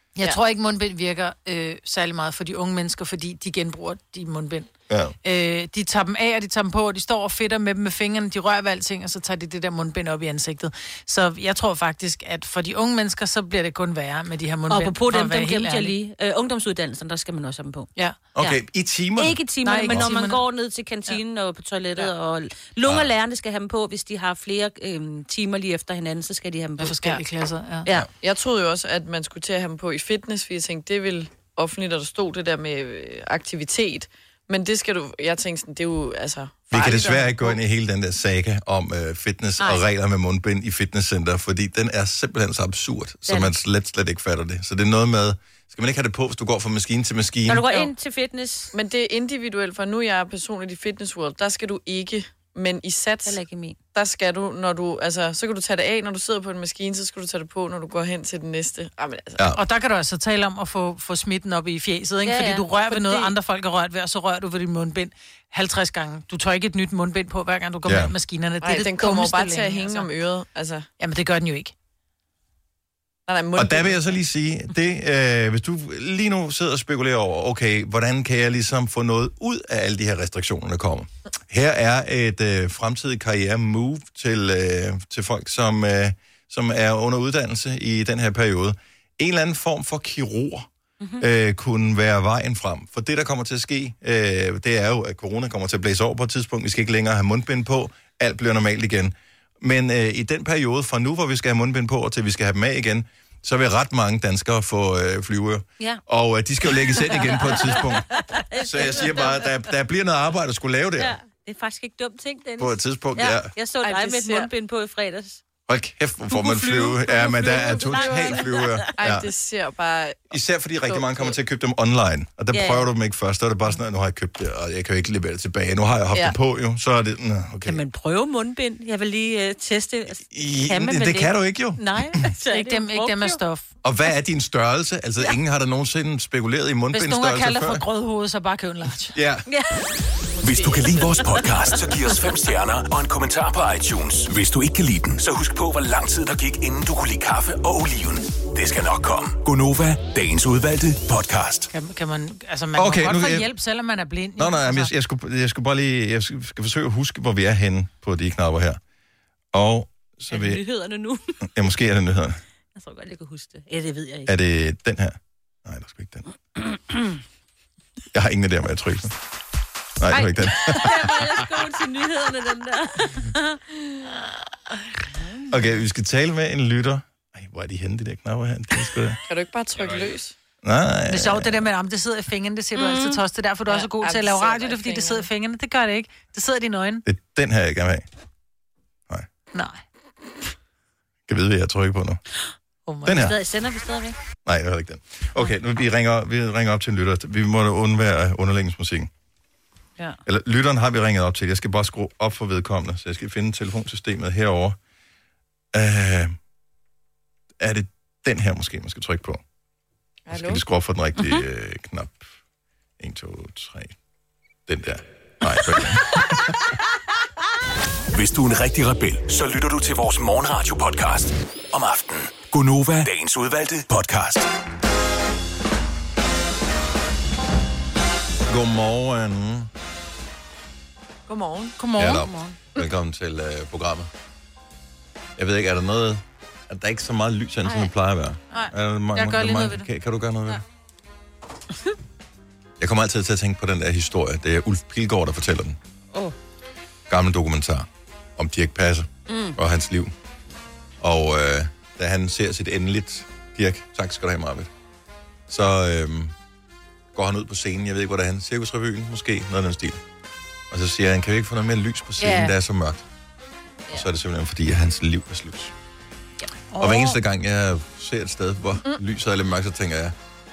jeg Ja. tror ikke, mundbind virker øh, særlig meget for de unge mennesker, fordi de genbruger de mundbind. Ja. Øh, de tager dem af, og de tager dem på, og de står og fedter med dem med fingrene, de rører ved alting, og så tager de det der mundbind op i ansigtet. Så jeg tror faktisk, at for de unge mennesker, så bliver det kun værre med de her Og mundbind. apropos for at dem, være dem helt glemte jeg ærlig. lige. Øh, ungdomsuddannelsen, der skal man også have dem på. Ja. Okay, ja. i timer. Ikke i timerne, Nej, ikke men i når man timerne. går ned til kantinen ja. og på toilettet, ja. og lunge og lærerne skal have dem på, hvis de har flere øhm, timer lige efter hinanden, så skal de have dem på. Med forskellige klasser, ja. Ja. ja. Jeg troede jo også, at man skulle til at have dem på i fitness, fordi jeg tænkte, det ville offentligt, og der stod det der med øh, aktivitet. Men det skal du... Jeg tænkte sådan, det er jo altså... Vi kan farligt desværre at- ikke gå ind i hele den der saga om øh, fitness Ej. Nej. og regler med mundbind i fitnesscenter, fordi den er simpelthen så absurd, så Den- man slet, slet ikke fatter det. Så det er noget med, skal man ikke have det på, hvis du går fra maskine til maskine? Når du går Jo. ind til fitness, Men det er individuelt, for nu jeg er personligt i Fitness World, der skal du ikke, men i sats, heller ikke i min. der skal du, når du, altså, så kan du tage det af, når du sidder på en maskine, så skal du tage det på, når du går hen til den næste. Ej, men altså, Ja. ja. Og der kan du altså tale om at få, få smitten op i fjeset, ikke? Ja, Ja, fordi ja. du rører ved noget, Fordi- andre folk har rørt ved, og så rører du ved din mundbind 50 gange. Du tør ikke et nyt mundbind på, hver gang du går Ja. ja. med maskinerne. Det er Ej, det den kommer jo dummeste bare til at længe, hænge altså. om øret. Altså, Jamen, det gør den jo ikke. nej, nej, Og der vil jeg så lige sige, det, øh, hvis du lige nu sidder og spekulerer over, okay, hvordan kan jeg ligesom få noget ud af alle de her restriktioner, der kommer? Her er et øh, fremtidigt karriere-move til, øh, til folk, som, øh, som er under uddannelse i den her periode. En eller anden form for kirurg mm-hmm. øh, kunne være vejen frem. For det, der kommer til at ske, øh, det er jo, at corona kommer til at blæse over på et tidspunkt. Vi skal ikke længere have mundbind på. Alt bliver normalt igen. Men øh, i den periode fra nu, hvor vi skal have mundbind på, og til vi skal have dem af igen, så vil ret mange danskere få øh, flyveører. Ja. Og øh, de skal jo lægges ind igen på et tidspunkt. Så jeg siger bare, der, der bliver noget arbejde at skulle lave der ja. Ja. Det er faktisk ikke dumt ting, Dennis. på et tidspunkt. Ja. ja. Ja. Jeg så dig Ej, det med et ser- mundbind på i fredags. Hold kæft, hvor får kunne man flyve, flyve. du Ja, kunne men der flyve, er du kunne totalt flyveører. Ej, Ja. det ser bare... Især fordi rigtig mange kommer ud. til at købe dem online. Og der Ja, ja. prøver du dem ikke først. Så er det bare sådan, at nu har jeg købt det, og jeg kan jo ikke levere det tilbage. Nu har jeg haft Ja. det på jo. Så er det, nå, okay. Kan man prøve mundbind? Jeg vil lige uh, teste. Altså, I, kan man det, vel det kan ikke? du ikke jo. Nej, så Ikke dem, ikke dem af stof. Og hvad er din størrelse? Altså, ingen har da nogensinde spekuleret i Hvis nogen har mundbindstørrelse kaldt altså dig før. for grødhoved, så bare køb en large. Ja. Hvis du kan lide vores podcast, så giv os fem stjerner og en kommentar på iTunes. Hvis du ikke kan lide den, så husk på, hvor lang tid der gik, inden du kunne lide kaffe og oliven. Det skal nok komme. Gonova, dagens udvalgte podcast. Kan, kan man, altså, man Okay, okay, kan nu godt få kan jeg- hjælp, selvom man er blind. Nå, ikke? nej, men jeg, Altså, jeg, skulle, jeg skulle bare lige... Jeg skal, skal forsøge at huske, hvor vi er henne på de knapper her. Og så vil jeg... Nyhederne nu. Ja, måske er det nyhederne. Jeg tror godt, jeg kan huske det. Ja, det ved jeg ikke. Er det den her? Nej, det er sgu ikke den. Jeg har ingen idé om, hvad jeg trykker. på. Nej, det var ikke den. Jeg skal til nyhederne, den der. Okay, vi skal tale med en lytter. Ej, hvor er de henne, de der knapper her? Det er sgu... Kan du ikke bare trykke løs? Nej. Det er sjovt, det der med, om det sidder i fingrene, det siger du altid, Toste. Derfor er du Ja, også så god Mhm. ja, til at det lave sidder radio, det i er fordi, det fingrene. sidder i fingrene. Det gør det ikke. Det sidder i dine øjne. Det er den her, jeg gerne vil have. Nej. Kan vide, hvad jeg trykker på nu. Oh my Den her. Stadig, sender vi stadigvæk. Nej, det var ikke den. Okay, nu vi ringer, vi ringer op til en lytter. Vi må da undvære underlægningsmusikken. Ja. Eller lytteren har vi ringet op til. Jeg skal bare skrue op for vedkommende, så jeg skal finde telefonsystemet herover. Øh, er det den her måske, man skal trykke på? Jeg skal Hallo? øh, Mhm. lige skrue op for den rigtige mm-hmm. knap. 1, 2, 3. den der. Nej, okay. Hvis du er en rigtig rebel, så lytter du til vores morgenradio-podcast om aftenen. Gunova, dagens udvalgte podcast. Godmorgen. Godmorgen. Ja, Godmorgen. dog. Velkommen til øh, programmet. Jeg ved ikke, er der noget... Er der ikke så meget lys herinde, som det plejer at være? Nej. Er der mange, Jeg gør er der lige noget mange- ved det. Kan, kan du gøre noget ved det? Jeg kommer altid til at tænke på den der historie. Det er Ulf Pilgaard, der fortæller den. Åh. Gammel dokumentar om Dirk Passer mm. og hans liv. Og øh, da han ser sit endeligt... Dirk, tak skal du have, Marvitt. Så øh, går han ud på scenen. Jeg ved ikke, hvor det er han. Cirkusrevyen måske. Noget af den stil. Og så siger han, kan vi ikke få noget mere lys på scenen, Ja. yeah. der er så mørkt? Yeah. Og så er det simpelthen, fordi at hans liv er slut. Yeah. Og hver eneste gang, jeg ser et sted, hvor mm. lyset er lidt mørkt, så tænker jeg,